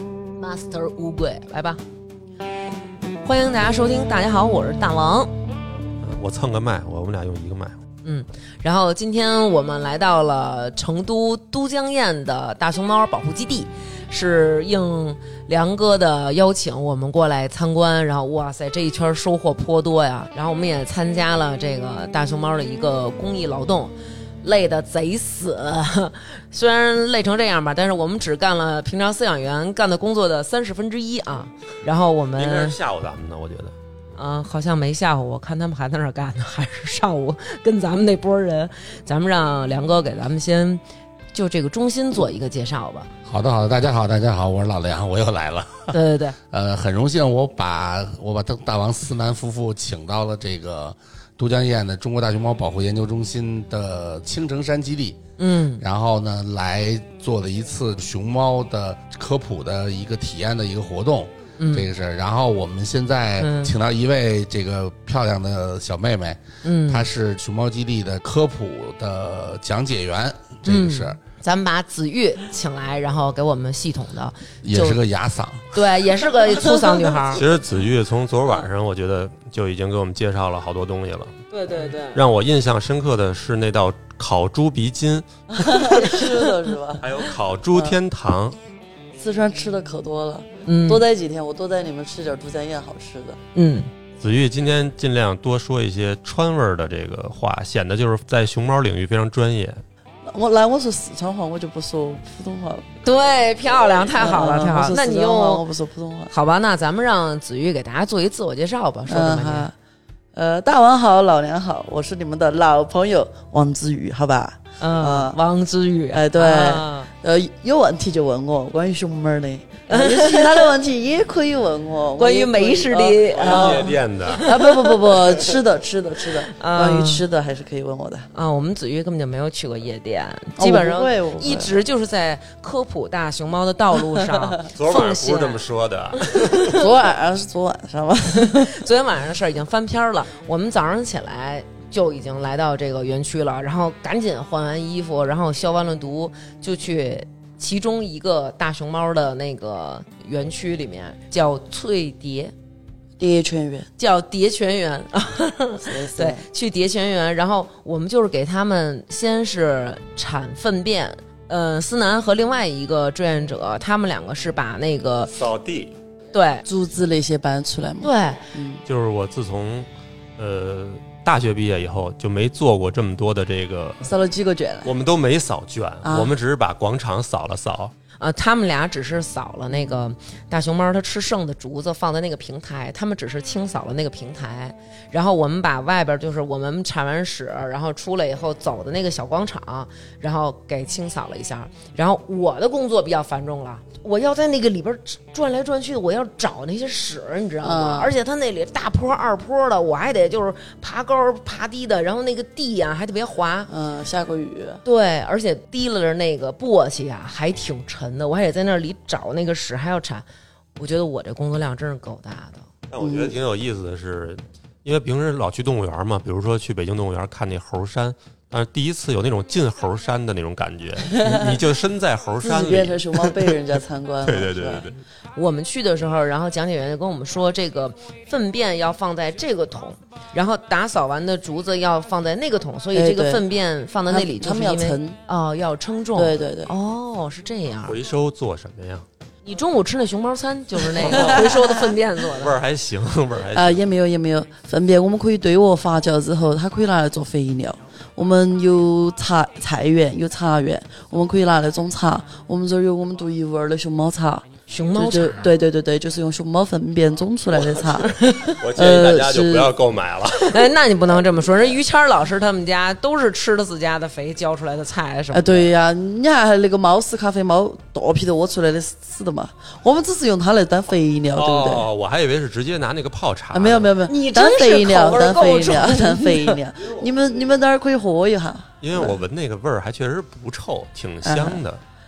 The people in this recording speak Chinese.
Master 乌龟，来吧！欢迎大家收听，大家好，我是大王。我蹭个麦，我们俩用一个麦。嗯，然后今天我们来到了成都都江堰的大熊猫保护基地，是应梁哥的邀请，我们过来参观。然后哇塞，这一圈收获颇多呀！然后我们也参加了这个大熊猫的一个公益劳动。累得贼死， 虽然累成这样吧，但是我们只干了平常饲养员干的工作的三十分之一啊。然后我们应该是吓唬咱们的，我觉得。嗯，好像没吓唬我，看他们还在那儿干呢，还是上午跟咱们那波人，咱们让梁哥给咱们先就这个中心做一个介绍 吧。好的，好的，大家好，大家好，我是老梁，我又来了。对对对，呃，很荣幸我把我把大大王思南夫妇请到了这个都江堰的中国大熊猫保护研究中心的青城山基地，嗯然后呢来做了一次熊猫的科普的一个体验的一个活动，这嗯个是。然后我们现在嗯请到一位这个漂亮的小妹妹，嗯，她是熊猫基地的科普的讲解员，这个是、咱们把子玉请来，然后给我们系统的，也就是个哑嗓。对，也是个粗嗓女孩儿 其。实子玉从昨晚上，我觉得就已经给我们介绍了好多东西了。对对对，让我印象深刻的是那道烤猪鼻筋， 吃的是吧？还有烤猪天堂。四川吃的可多了，嗯多待几天，我多带你们吃点都江堰好吃的。嗯子玉今天尽量多说一些川味儿的这个话，显得就是在熊猫领域非常专业。我来，我说四川话，我就不说普通话了。对，漂亮，太好了，嗯太好我了。说那四你川话用我不说普通话。好吧？那咱们让子玉给大家做一自我介绍吧，说这嗯么半哈，呃，大王好，老娘好，我是你们的老朋友王之宇，好吧？天，嗯啊，王之玉，哎对啊呃，有问题就问我，关于熊猫的，呃有其他的问题也可以问我。 关于我也可以美食的啊哦夜店的，啊不不不不，吃的吃的吃的， 啊关于吃的还是可以问我的。啊，我们子玉根本就没有去过夜店，哦基本我不会上我不会一直就是在科普大熊猫的道路 上昨晚奉不献是。这么说的。昨晚上是昨晚上吧？昨天晚上的事儿已经翻篇儿了，我们早上起来。就已经来到这个园区了，然后赶紧换完衣服，然后消完了毒，就去其中一个大熊猫的那个园区里面，叫翠蝶，第一圈远，叫蝶泉园啊，谢谢对，去蝶泉园，然后我们就是给他们先是产粪便，呃，思南和另外一个志愿者，他们两个是把那个扫地，对竹子那些搬出来嘛。对，嗯，就是我自从呃大学毕业以后就没做过这么多的这个，扫了几个卷了。我们都没扫卷，啊我们只是把广场扫了扫。呃，他们俩只是扫了那个大熊猫它吃剩的竹子放在那个平台，他们只是清扫了那个平台，然后我们把外边就是我们铲完屎，然后出来以后走的那个小广场，然后给清扫了一下。然后我的工作比较繁重了，我要在那个里边转来转去，我要找那些屎，你知道吗？嗯而且它那里大坡二坡的，我还得就是爬高爬低的，然后那个地啊还特别滑，嗯，下过雨，对，而且提了着那个簸箕啊，还挺沉的，我还得在那里找那个屎，还要铲。我觉得我这工作量真是够大的。但我觉得挺有意思的是，因为平时老去动物园嘛，比如说去北京动物园看那猴山，但是第一次有那种进猴山的那种感 觉，你你就身在猴自山己里。变成熊猫被人家参 观了。对对对是吧对对，我们去的时候，然后讲解员就跟我们说，这个粪便要放在这个桶，然后打扫完的竹子要放在那个桶，所以哎这个对粪便放到那里就他是们要因为沉。哦要称重。对对对，哦，是这样。回收做什么呀？你中午吃那熊猫餐就是那 个回收的粪便做味的。儿还行，味儿 还行。啊，也没有也没有，粪便我们可以对我发酵之后，它可以拿来做肥料。我们有茶菜园，有茶园，我们可以拿来种茶。我们这儿有我们独一无二的熊猫茶，熊猫就茶就。对对对对，就是用熊猫粪便种出来的茶。我建议大家就不要购买了。哎， 那你不能这么说，人于谦儿老师他们家都是吃他自家的肥浇出来的菜什么啊，的。对呀、你看那个猫屎咖啡猫肚皮头窝出来的屎的嘛，我们只是用它来当肥料，对不对？哦， 我还以为是直接拿那个泡茶。啊，没有没有，有没有，你当真是肥料口味儿当够肥重料 当肥料，你们你们哪儿可以喝一下？因为我闻那个味儿还确实不臭，挺香啊的。